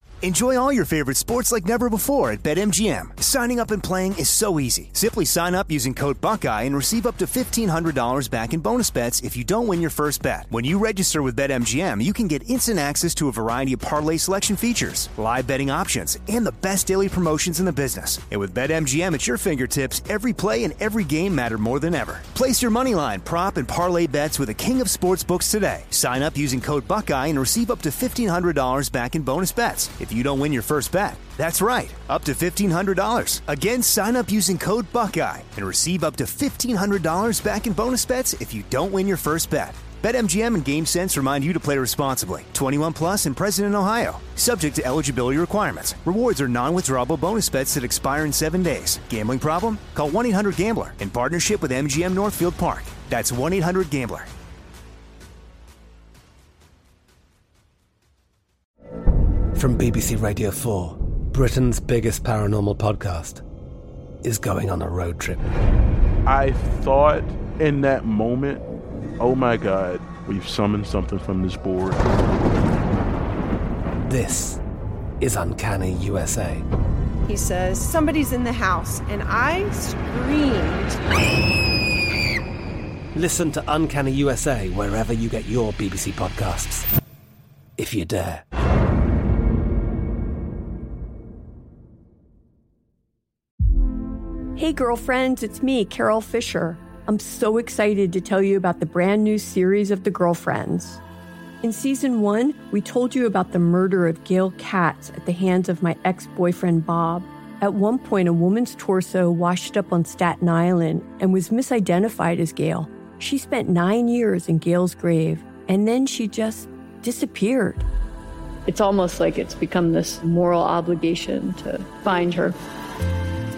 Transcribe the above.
Enjoy all your favorite sports like never before at BetMGM. Signing up and playing is so easy. Simply sign up using code Buckeye and receive up to $1,500 back in bonus bets if you don't win your first bet. When you register with BetMGM, you can get instant access to a variety of parlay selection features, live betting options, and the best daily promotions in the business. And with BetMGM at your fingertips, every play and every game matter more than ever. Place your moneyline, prop, and parlay bets with the king of sportsbooks today. Sign up using code Buckeye and receive up to $1,500 back in bonus bets if you don't win your first bet. That's right, up to $1,500. Again, sign up using code Buckeye and receive up to $1,500 back in bonus bets if you don't win your first bet. BetMGM and GameSense remind you to play responsibly. 21 plus and present in Ohio. Subject to eligibility requirements. Rewards are non-withdrawable bonus bets that expire in seven days. Gambling problem? Call 1-800-GAMBLER in partnership with MGM Northfield Park. That's 1-800-GAMBLER. From BBC Radio 4, Britain's biggest paranormal podcast is going on a road trip. I thought in that moment, oh my God, we've summoned something from this board. This is Uncanny USA. He says, Somebody's in the house, and I screamed. Listen to Uncanny USA wherever you get your BBC podcasts, if you dare. Hey, girlfriends, it's me, Carol Fisher. I'm so excited to tell you about the brand new series of The Girlfriends. In season one, we told you about the murder of Gail Katz at the hands of my ex boyfriend Bob. At one point, a woman's torso washed up on Staten Island and was misidentified as Gail. She spent nine years in Gail's grave, and then she just disappeared. It's almost like it's become this moral obligation to find her.